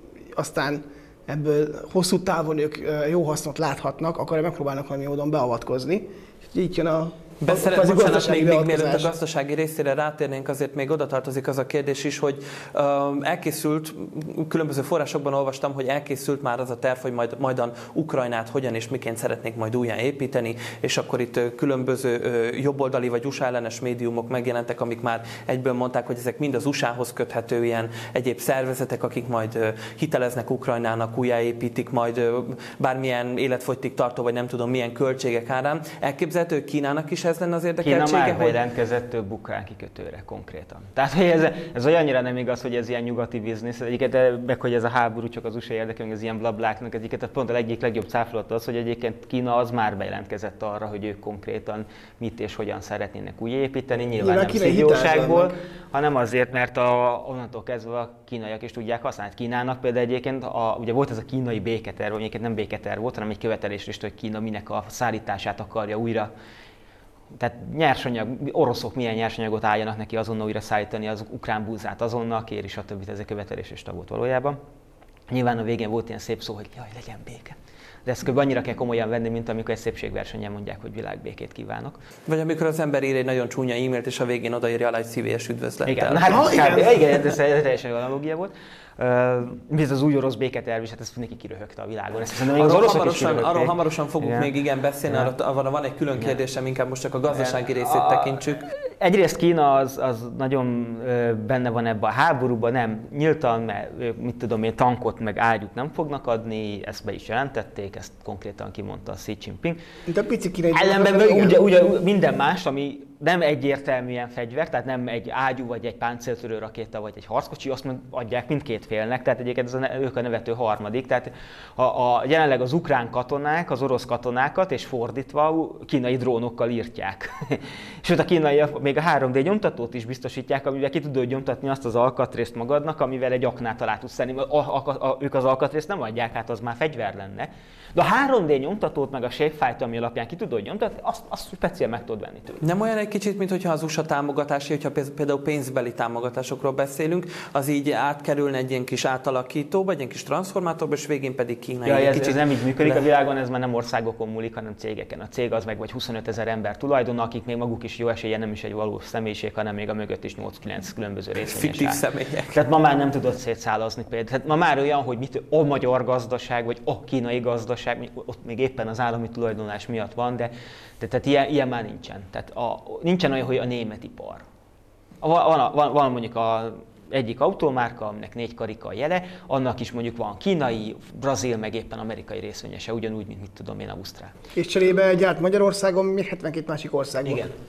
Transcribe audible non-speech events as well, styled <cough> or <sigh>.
aztán ebből hosszú távon ők jó hasznot láthatnak, akkor megpróbálnak valami módon beavatkozni. Így jön a Beszél, kvázi bocsánat, még, még mielőtt a gazdasági részére rátérnénk, azért még oda tartozik az a kérdés is, hogy uh, elkészült, különböző forrásokban olvastam, hogy elkészült már az a terv, hogy majd, majdan Ukrajnát hogyan és miként szeretnék majd újján építeni, és akkor itt különböző ö, jobboldali vagy USA ellenes médiumok megjelentek, amik már egyből mondták, hogy ezek mind az USA-hoz köthető ilyen egyéb szervezetek, akik majd ö, hiteleznek Ukrajnának, újjáépítik majd ö, bármilyen életfogytig tartó, vagy nem tudom milyen költségek árán. Elképzelhető, hogy Kínának is ez lenne az Kína érdekeltsége, már hogy bejelentkezett több ukrán kikötőre konkrétan. Tehát, hogy ez, ez olyannyira nem igaz, hogy ez ilyen nyugati biznisz, egyiket, de meg hogy ez a háború csak az USA érdekel, meg az ilyen blabláknak, egyiket pont a egyik legjobb cáfolat az, hogy egyébként Kína az már bejelentkezett arra, hogy ők konkrétan mit és hogyan szeretnének újjáépíteni, nyilván, Nyilván nem szívjóságból, hanem azért, mert a, onnantól kezdve a kínaiak is tudják használni. Kínának például egyébként, a, ugye volt ez a kínai béketerv, egyébként nem béketerv volt, hanem egy követelés is, hogy Kína minek a szállítását akarja újra tehát nyersanyag, oroszok milyen nyersanyagot álljanak neki azonnal újra szállítani, az ukrán búzát azonnal kéri, stb. Ez egy követelés is volt valójában. Nyilván a végén volt ilyen szép szó, hogy jaj, legyen béke. De ezt kb. annyira kell komolyan venni, mint amikor egy szépségversenyen mondják, hogy világbékét kívánok. Vagy amikor az ember ír egy nagyon csúnya e-mailt, és a végén odaírja alá egy szívélyes üdvözlettel. Igen, na, hát Ha, igen. kb. igen, ez teljesen analogia volt. Ez az új orosz béketerv is, hát ezt mindenki kiröhögte a világon. Ezt még az Arról is hamarosan, arról hamarosan fogunk Igen. még igen beszélni, Igen. arra, van egy külön kérdésem, inkább most csak a gazdasági Igen. részét A- tekintsük. Egyrészt Kína az, az nagyon benne van ebben a háborúban, nem nyíltan, mert ők, mit tudom én, tankot meg ágyút nem fognak adni, ezt be is jelentették, ezt konkrétan kimondta Xi Jinping. A pici kínai... Ellenben ugye, ugye minden más, ami nem egyértelműen fegyver, tehát nem egy ágyú, vagy egy páncéltörő rakéta, vagy egy harckocsi, azt mond, adják mindkét félnek, tehát egyébként ez a, ők a nevető harmadik. Tehát a, a, jelenleg az ukrán katonák az orosz katonákat, és fordítva kínai drónokkal írtják. <laughs> Sőt, a kínaiak még a 3D nyomtatót is biztosítják, amivel ki tudod nyomtatni azt az alkatrészt magadnak, amivel egy aknát alá tudsz tenni. A, a, a, ők az alkatrészt nem adják, hát az már fegyver lenne. De a 3D nyomtatót, meg a Shapefile, ami alapján ki tudod nyomtatni, azt, azt speciál meg tudod venni tőle. Nem olyan egy kicsit, mint hogyha az USA támogatási, hogyha például pénzbeli támogatásokról beszélünk, az így átkerülne egy ilyen kis átalakítóba, egy ilyen kis transformátorba, és végén pedig kínai. Ja, ez, kicsit ez nem így működik le- a világon, ez már nem országokon múlik, hanem cégeken. A cég az meg vagy 25 ezer ember tulajdona, akik még maguk is jó esélye nem is egy valós személyiség, hanem még a mögött is 8-9 különböző részvényes Fiktív személyek. Tehát ma már nem tudod szétszálazni például. Tehát ma már olyan, hogy mit, a magyar gazdaság, vagy a kínai gazdaság, ott még éppen az állami tulajdonlás miatt van, de, de tehát ilyen, ilyen már nincsen. Tehát a, nincsen olyan, hogy a német ipar. Van, van, van, mondjuk a egyik autómárka, aminek négy karika a jele, annak is mondjuk van kínai, brazil, meg éppen amerikai részvényese, ugyanúgy, mint mit tudom én, Ausztrál. És cserébe gyárt Magyarországon, még 72 másik országban. Igen.